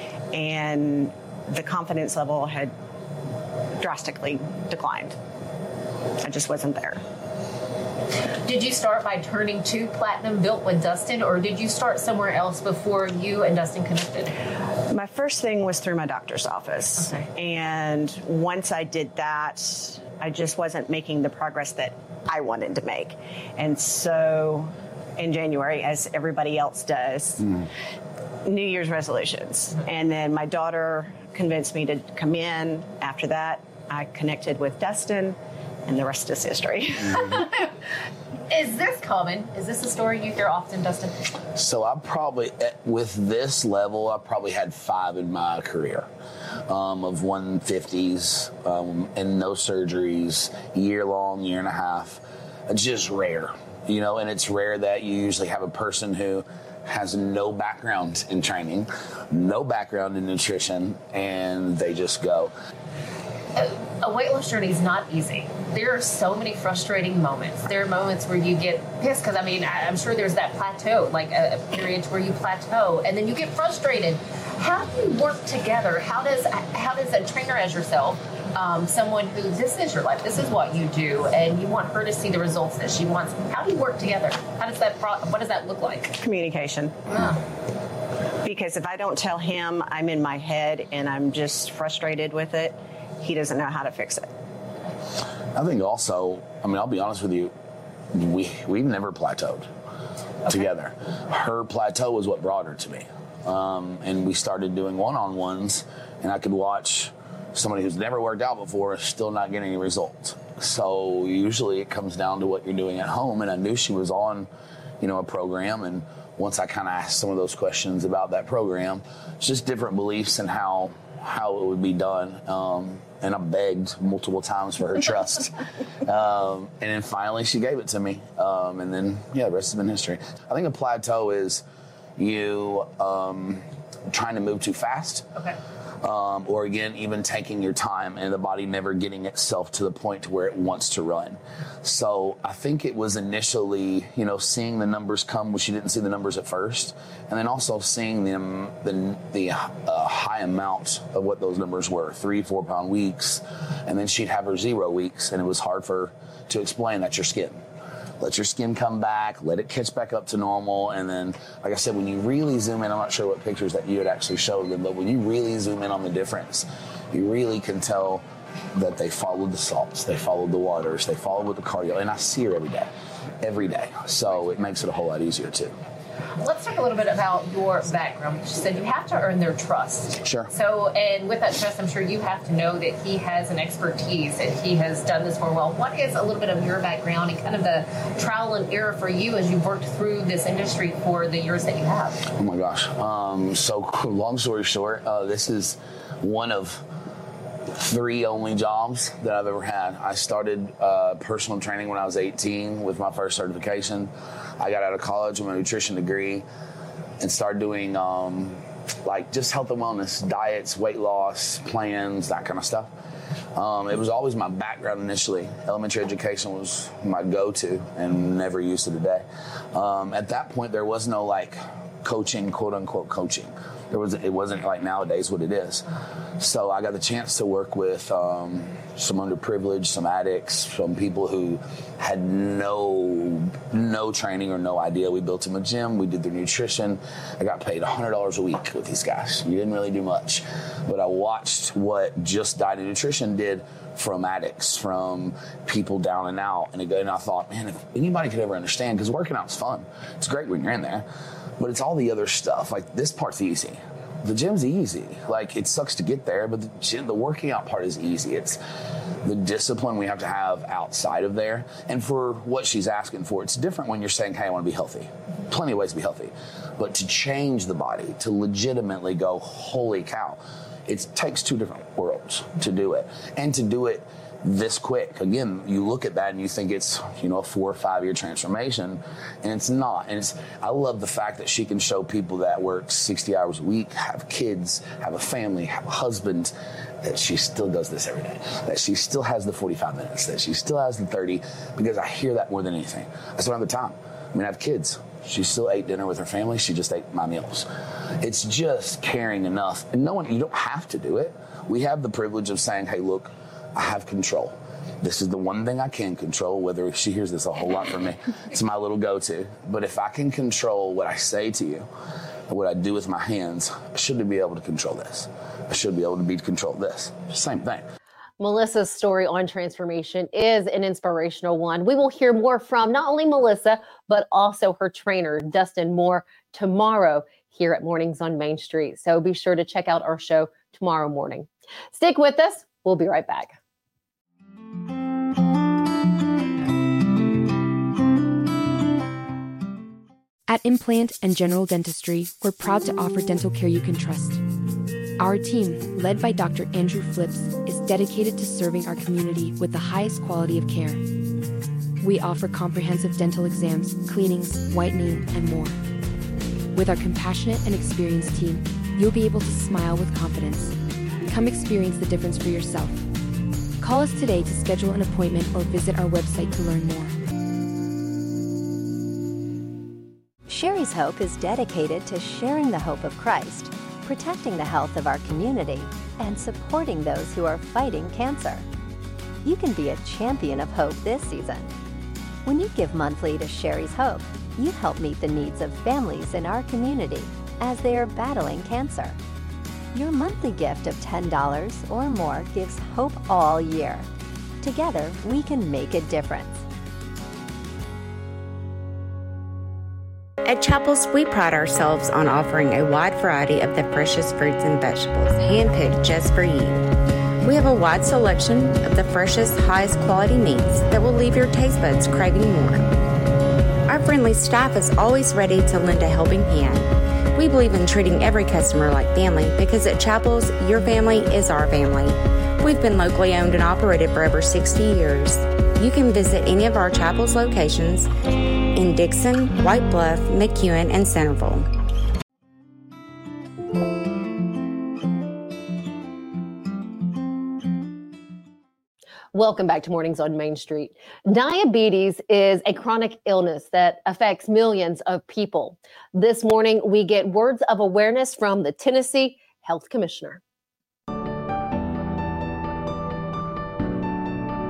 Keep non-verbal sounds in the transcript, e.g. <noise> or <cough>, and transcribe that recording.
And the confidence level had drastically declined. I just wasn't there. Did you start by turning to Platinum Built with Dustin, or did you start somewhere else before you and Dustin connected? My first thing was through my doctor's office. Okay. And once I did that, I just wasn't making the progress that I wanted to make. And so in January, as everybody else does, mm. New Year's resolutions. And then my daughter convinced me to come in. After that, I connected with Dustin and the rest is history. Mm-hmm. <laughs> is this common? Is this a story you hear often, Dustin? So I probably, with this level, I probably had five in my career um, of 150s um, and no surgeries, year long, year and a half. It's just rare, you know, and it's rare that you usually have a person who has no background in training, no background in nutrition, and they just go a weight loss journey is not easy. There are so many frustrating moments. There are moments where you get pissed because I mean I'm sure there's that plateau, like a, a period where you plateau, and then you get frustrated. How do you work together? How does how does a trainer as yourself, um, someone who this is your life, this is what you do, and you want her to see the results that she wants? How do you work together? How does that pro- what does that look like? Communication. Because if I don't tell him I'm in my head and I'm just frustrated with it, he doesn't know how to fix it. I think also, I mean, I'll be honest with you, we we've never plateaued okay. together. Her plateau was what brought her to me, um, and we started doing one-on-ones, and I could watch somebody who's never worked out before still not getting any results. So usually it comes down to what you're doing at home, and I knew she was on, you know, a program and once I kind of asked some of those questions about that program, it's just different beliefs and how how it would be done. Um, and I begged multiple times for her trust. <laughs> um, and then finally she gave it to me. Um, and then, yeah, the rest has been history. I think a plateau is you um, trying to move too fast. Okay um, or again, even taking your time and the body never getting itself to the point to where it wants to run. So I think it was initially, you know, seeing the numbers come when she didn't see the numbers at first, and then also seeing them the the uh, high amount of what those numbers were, three four pound weeks, and then she'd have her zero weeks, and it was hard for to explain that your skin. Let your skin come back, let it catch back up to normal. And then, like I said, when you really zoom in, I'm not sure what pictures that you had actually showed them, but when you really zoom in on the difference, you really can tell that they followed the salts, they followed the waters, they followed with the cardio. And I see her every day, every day. So it makes it a whole lot easier too. Let's talk a little bit about your background. You said you have to earn their trust. Sure. So, and with that trust, I'm sure you have to know that he has an expertise and he has done this for well. What is a little bit of your background and kind of the trial and error for you as you've worked through this industry for the years that you have? Oh my gosh. Um, so, long story short, uh, this is one of three only jobs that I've ever had. I started uh, personal training when I was 18 with my first certification. I got out of college with a nutrition degree and started doing um, like just health and wellness, diets, weight loss, plans, that kind of stuff. Um, it was always my background initially. Elementary education was my go-to, and never used it today. Um, at that point, there was no like coaching, quote unquote coaching. There was it wasn't like nowadays what it is. So I got the chance to work with um, some underprivileged, some addicts, some people who had no no training or no idea. We built them a gym. We did their nutrition. I got paid hundred dollars a week with these guys. You didn't really do much, but I watched what just diet and nutrition did from addicts, from people down and out. And, and I thought, man, if anybody could ever understand, because working out's fun. It's great when you're in there but it's all the other stuff. Like this part's easy. The gym's easy. Like it sucks to get there, but the gym, the working out part is easy. It's the discipline we have to have outside of there. And for what she's asking for, it's different when you're saying, "Hey, I want to be healthy." Plenty of ways to be healthy, but to change the body, to legitimately go, "Holy cow!" It takes two different worlds to do it, and to do it this quick. Again, you look at that and you think it's, you know, a four or five year transformation, and it's not. And it's, I love the fact that she can show people that work 60 hours a week, have kids, have a family, have a husband, that she still does this every day, that she still has the 45 minutes, that she still has the 30, because I hear that more than anything. I still have the time. I mean, I have kids. She still ate dinner with her family. She just ate my meals. It's just caring enough. And no one, you don't have to do it. We have the privilege of saying, hey, look, I have control. This is the one thing I can control, whether she hears this a whole lot from me. It's my little go to. But if I can control what I say to you, what I do with my hands, I shouldn't be able to control this. I should be able to be control this. Same thing. Melissa's story on transformation is an inspirational one. We will hear more from not only Melissa, but also her trainer, Dustin Moore, tomorrow here at Mornings on Main Street. So be sure to check out our show tomorrow morning. Stick with us. We'll be right back. At Implant and General Dentistry, we're proud to offer dental care you can trust. Our team, led by Dr. Andrew Flips, is dedicated to serving our community with the highest quality of care. We offer comprehensive dental exams, cleanings, whitening, and more. With our compassionate and experienced team, you'll be able to smile with confidence. Come experience the difference for yourself. Call us today to schedule an appointment or visit our website to learn more. Sherry's Hope is dedicated to sharing the hope of Christ, protecting the health of our community, and supporting those who are fighting cancer. You can be a champion of hope this season. When you give monthly to Sherry's Hope, you help meet the needs of families in our community as they are battling cancer. Your monthly gift of $10 or more gives hope all year. Together, we can make a difference. At Chapels, we pride ourselves on offering a wide variety of the freshest fruits and vegetables, handpicked just for you. We have a wide selection of the freshest, highest quality meats that will leave your taste buds craving more. Our friendly staff is always ready to lend a helping hand. We believe in treating every customer like family because at Chapels, your family is our family. We've been locally owned and operated for over 60 years. You can visit any of our Chapels locations in Dickson, White Bluff, McEwen, and Centerville. Welcome back to Mornings on Main Street. Diabetes is a chronic illness that affects millions of people. This morning, we get words of awareness from the Tennessee Health Commissioner.